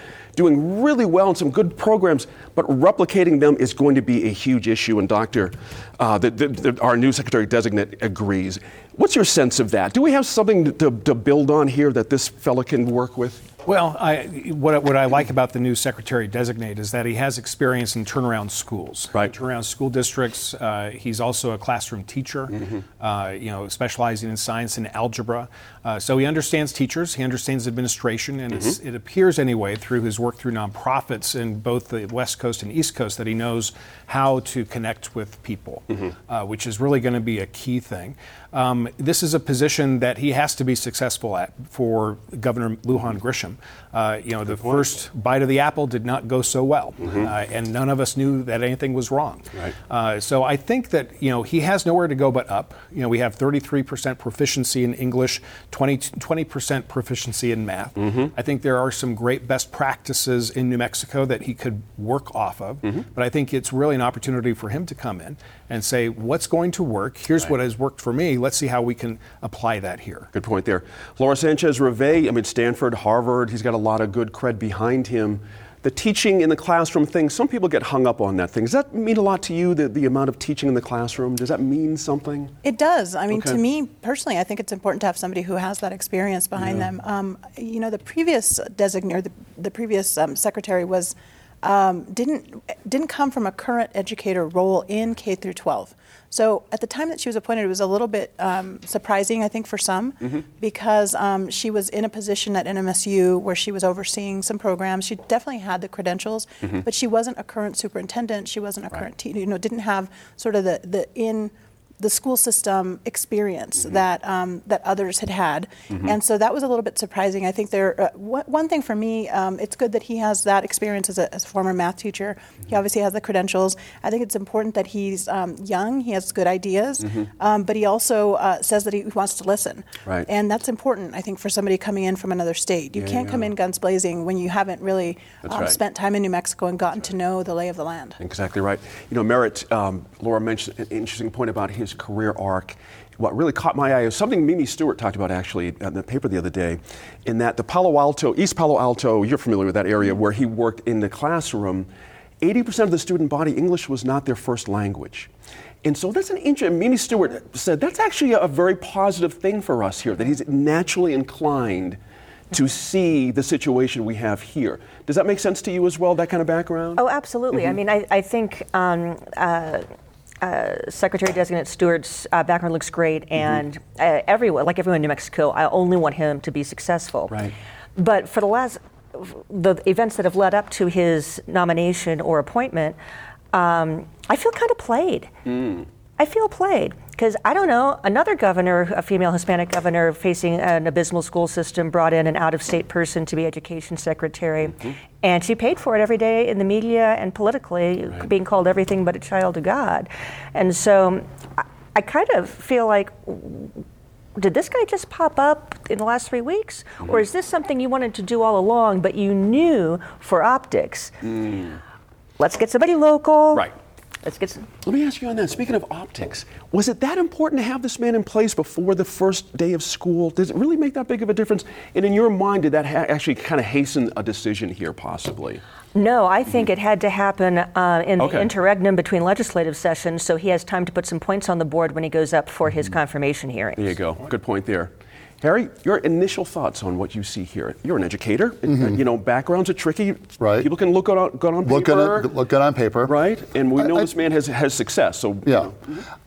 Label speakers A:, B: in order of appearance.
A: doing really well in some good programs, but replicating them is going to be a huge issue. And Dr. Uh, the, the, the, our new secretary designate agrees. What's your sense of that? Do we have something to, to build on here that this fellow can work with?
B: Well, I, what, what I like about the new secretary designate is that he has experience in turnaround schools,
A: right?
B: Turnaround school districts. Uh, he's also a classroom teacher, mm-hmm. uh, you know, specializing in science and algebra. Uh, so he understands teachers, he understands administration, and mm-hmm. it appears anyway through his work through nonprofits in both the West Coast and East Coast that he knows how to connect with people, mm-hmm. Uh, which is really going to be a key thing. Um, this is a position that he has to be successful at for Governor Lujan Grisham. Uh, you know, the first bite of the apple did not go so well, mm-hmm. uh, and none of us knew that anything was wrong.
A: Right.
B: Uh, so I think that you know he has nowhere to go but up. You know, we have 33% proficiency in English, 20 percent proficiency in math. Mm-hmm. I think there are some great best practices in New Mexico that he could work off of. Mm-hmm. But I think it's really an opportunity for him to come in and say, what's going to work? Here's right. what has worked for me. Let's see how we can apply that here.
A: Good point there. Laura Sanchez Reve, I mean, Stanford, Harvard, he's got a lot of good cred behind him. The teaching in the classroom thing, some people get hung up on that thing. Does that mean a lot to you, the, the amount of teaching in the classroom? Does that mean something?
C: It does. I mean, okay. to me personally, I think it's important to have somebody who has that experience behind yeah. them. Um, you know, the previous designator, the, the previous um, secretary was um, didn't didn't come from a current educator role in K through 12. So at the time that she was appointed, it was a little bit um, surprising, I think, for some, mm-hmm. because um, she was in a position at NMSU where she was overseeing some programs. She definitely had the credentials, mm-hmm. but she wasn't a current superintendent. She wasn't a right. current, te- you know, didn't have sort of the the in the school system experience mm-hmm. that um, that others had had, mm-hmm. and so that was a little bit surprising. I think there uh, one thing for me, um, it's good that he has that experience as a, as a former math teacher. Mm-hmm. He obviously has the credentials. I think it's important that he's um, young. He has good ideas, mm-hmm. um, but he also uh, says that he wants to listen,
A: right.
C: and that's important. I think for somebody coming in from another state, you yeah, can't yeah. come in guns blazing when you haven't really um, right. spent time in New Mexico and gotten to know the lay of the land.
A: Exactly right. You know, Merritt, um, Laura mentioned an interesting point about his his career arc. What really caught my eye is something Mimi Stewart talked about actually in the paper the other day, in that the Palo Alto, East Palo Alto, you're familiar with that area, where he worked in the classroom 80% of the student body, English was not their first language. And so that's an interesting, Mimi Stewart said that's actually a very positive thing for us here, that he's naturally inclined to see the situation we have here. Does that make sense to you as well, that kind of background?
D: Oh, absolutely. Mm-hmm. I mean, I, I think um, uh, uh, Secretary Designate Stewart's uh, background looks great, mm-hmm. and mm-hmm. everyone, like everyone in New Mexico, I only want him to be successful.
A: Right.
D: But for the last, the events that have led up to his nomination or appointment, um, I feel kind of played. Mm. I feel played because I don't know, another governor, a female Hispanic governor facing an abysmal school system, brought in an out of state person to be education secretary. Mm-hmm. And she paid for it every day in the media and politically, right. being called everything but a child of God. And so I, I kind of feel like did this guy just pop up in the last three weeks? Mm-hmm. Or is this something you wanted to do all along, but you knew for optics? Mm. Let's get somebody local.
A: Right.
D: Let's get some.
A: Let me ask you on that. Speaking of optics, was it that important to have this man in place before the first day of school? Does it really make that big of a difference? And in your mind, did that ha- actually kind of hasten a decision here, possibly?
D: No, I think it had to happen uh, in okay. the interregnum between legislative sessions, so he has time to put some points on the board when he goes up for his mm-hmm. confirmation hearing.
A: There you go. Good point there. Harry, your initial thoughts on what you see here. You're an educator. Mm-hmm. You know, backgrounds are tricky.
E: Right.
A: People can look good on, good on paper.
E: Look good, look good on paper.
A: Right. And we know I, this man has, has success. So
E: yeah. You know.